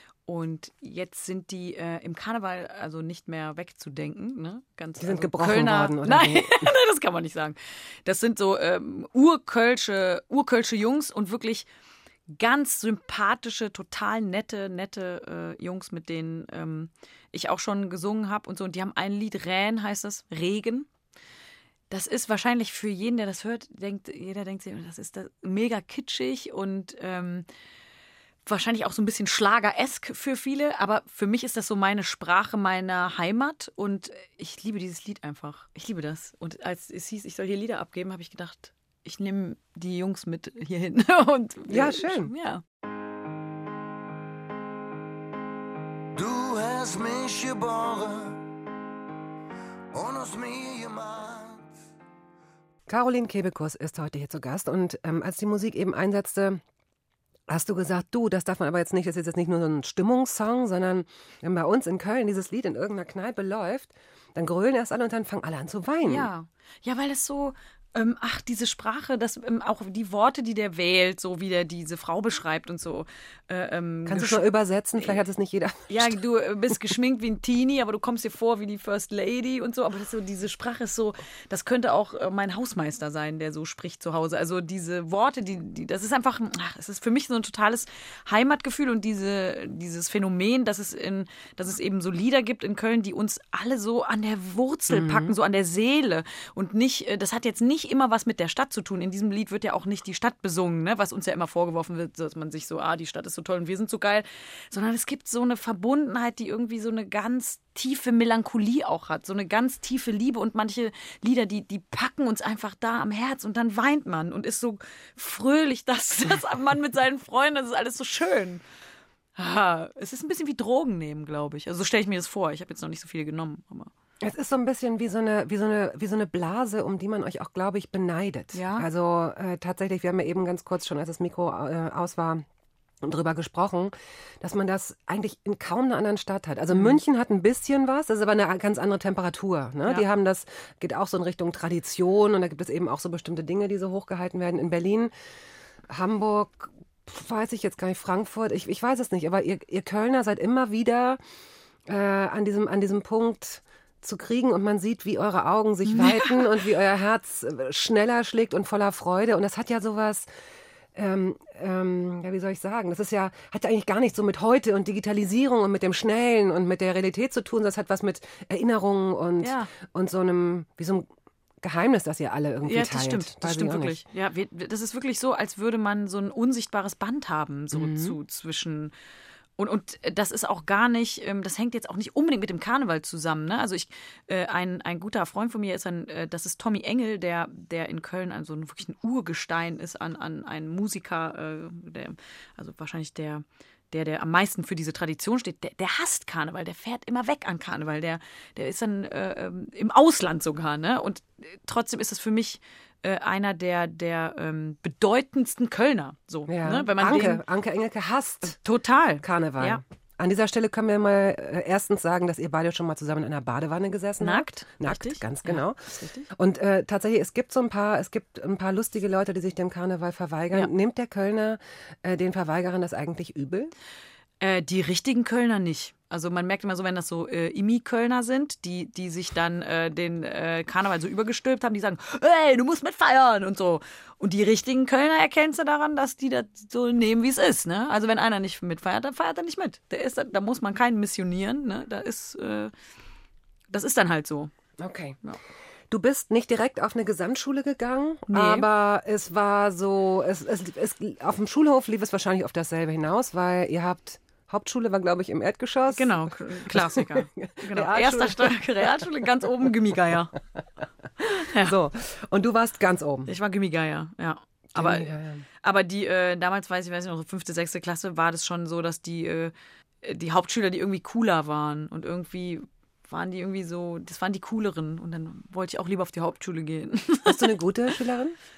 und jetzt sind die äh, im Karneval also nicht mehr wegzudenken. Ne? Ganz, Die sind also gebrochen Kölner, worden, oder nein, das kann man nicht sagen. Das sind so ähm, urkölsche, urkölsche Jungs und wirklich ganz sympathische, total nette, nette äh, Jungs, mit denen ähm, ich auch schon gesungen habe und so. Und die haben ein Lied, Rähen heißt es, Regen. Das ist wahrscheinlich für jeden, der das hört, denkt, jeder denkt sich, das ist da mega kitschig und ähm, wahrscheinlich auch so ein bisschen Schlager-esk für viele, aber für mich ist das so meine Sprache meiner Heimat und ich liebe dieses Lied einfach. Ich liebe das. Und als es hieß, ich soll hier Lieder abgeben, habe ich gedacht, ich nehme die Jungs mit hierhin. Und Ja, schön. Ja. Du hast mich geboren und aus mir gemacht. Caroline Kebekus ist heute hier zu Gast und ähm, als die Musik eben einsetzte, hast du gesagt, du, das darf man aber jetzt nicht, das ist jetzt nicht nur so ein Stimmungssong, sondern wenn bei uns in Köln dieses Lied in irgendeiner Kneipe läuft, dann grölen erst alle und dann fangen alle an zu weinen. Ja, ja, weil es so Ähm, ach, diese Sprache, das ähm, auch die Worte, die der wählt, so wie der diese Frau beschreibt und so. Äh, ähm, Kannst du es mal übersetzen? Vielleicht hat es nicht jeder. Ja, du äh, bist geschminkt wie ein Teenie, aber du kommst dir vor wie die First Lady und so. Aber so, diese Sprache ist so, das könnte auch äh, mein Hausmeister sein, der so spricht zu Hause. Also diese Worte, die, die das ist einfach, ein- ach, es ist für mich so ein totales Heimatgefühl und diese, dieses Phänomen, dass es in, dass es eben so Lieder gibt in Köln, die uns alle so an der Wurzel packen, so an der Seele und nicht, das hat jetzt nicht immer was mit der Stadt zu tun. In diesem Lied wird ja auch nicht die Stadt besungen, ne? was uns ja immer vorgeworfen wird, dass man sich so, ah, die Stadt ist so toll und wir sind so geil, sondern es gibt so eine Verbundenheit, die irgendwie so eine ganz tiefe Melancholie auch hat, so eine ganz tiefe Liebe und manche Lieder, die, die packen uns einfach da am Herz und dann weint man und ist so fröhlich, dass, dass man mit seinen Freunden, das ist alles so schön. Ah, es ist ein bisschen wie Drogen nehmen, glaube ich. Also so stelle ich mir das vor. Ich habe jetzt noch nicht so viele genommen, aber Es ist so ein bisschen wie so eine, wie so eine, wie so eine Blase, um die man euch auch, glaube ich, beneidet. Ja. Also äh, tatsächlich, wir haben ja eben ganz kurz schon, als das Mikro äh, aus war, drüber gesprochen, dass man das eigentlich in kaum einer anderen Stadt hat. Also München hat ein bisschen was, das ist aber eine ganz andere Temperatur. Ne? Ja. Die haben das, geht auch so in Richtung Tradition und da gibt es eben auch so bestimmte Dinge, die so hochgehalten werden. In Berlin, Hamburg, weiß ich jetzt gar nicht, Frankfurt, ich, ich weiß es nicht, aber ihr, ihr Kölner seid immer wieder äh, an, diesem, an diesem Punkt zu kriegen und man sieht, wie eure Augen sich weiten und wie euer Herz äh, schneller schlägt und voller Freude. Und das hat ja sowas, ähm, ähm, ja, wie soll ich sagen, das ist ja, hat ja eigentlich gar nichts so mit heute und Digitalisierung und mit dem Schnellen und mit der Realität zu tun, das hat was mit Erinnerungen und, Ja. und so einem, wie so einem Geheimnis, das ihr alle irgendwie Ja, teilt. das stimmt. Das Weiß stimmt wirklich. nicht. Ja, wir, das ist wirklich so, als würde man so ein unsichtbares Band haben, so Mhm. zu zwischen. Und, und das ist auch gar nicht, ähm, das hängt jetzt auch nicht unbedingt mit dem Karneval zusammen. Ne? Also ich, äh, ein, ein guter Freund von mir ist ein, äh, das ist Tommy Engel, der, der in Köln ein, so ein wirklich ein Urgestein ist an, an einen Musiker, äh, der, also wahrscheinlich der, der, der am meisten für diese Tradition steht, der, der hasst Karneval, der fährt immer weg an Karneval, der, der ist dann äh, ähm, im Ausland sogar, ne? Und äh, trotzdem ist es für mich äh, einer der, der ähm, bedeutendsten Kölner. So, Ja. ne? Wenn man Anke, den, Anke Engelke hasst total. Karneval. Ja. An dieser Stelle können wir mal äh, erstens sagen, dass ihr beide schon mal zusammen in einer Badewanne gesessen Nackt, habt. Nackt, richtig. ganz Ja, genau. ist richtig. Und äh, tatsächlich, es gibt so ein paar, es gibt ein paar lustige Leute, die sich dem Karneval verweigern. Ja. Nimmt der Kölner äh, den Verweigerern das eigentlich übel? Äh, die richtigen Kölner nicht. Also man merkt immer so, wenn das so äh, Imi-Kölner sind, die, die sich dann äh, den äh, Karneval so übergestülpt haben, die sagen, hey, du musst mitfeiern und so. Und die richtigen Kölner erkennst du daran, dass die das so nehmen, wie es ist. Ne? Also wenn einer nicht mitfeiert, dann feiert er nicht mit. Der ist, da muss man keinen missionieren. Ne? Da ist, äh, das ist dann halt so. Okay. Ja. Du bist nicht direkt auf eine Gesamtschule gegangen, Nee. aber es war so, es, es, es, auf dem Schulhof lief es wahrscheinlich auf dasselbe hinaus, weil ihr habt, Hauptschule war glaube ich im Erdgeschoss. Genau, Klassiker. Genau. Realschule. Erster Stock, Realschule, ganz oben Gummigeier. So. Und du warst ganz oben. Ich war Gummigeier, ja. Aber, Gummigeier. aber die, äh, damals weiß ich, weiß ich noch, so fünfte, sechste Klasse war das schon so, dass die, äh, die Hauptschüler, die irgendwie cooler waren und irgendwie waren die irgendwie so, das waren die cooleren und dann wollte ich auch lieber auf die Hauptschule gehen. Bist du eine gute Schülerin?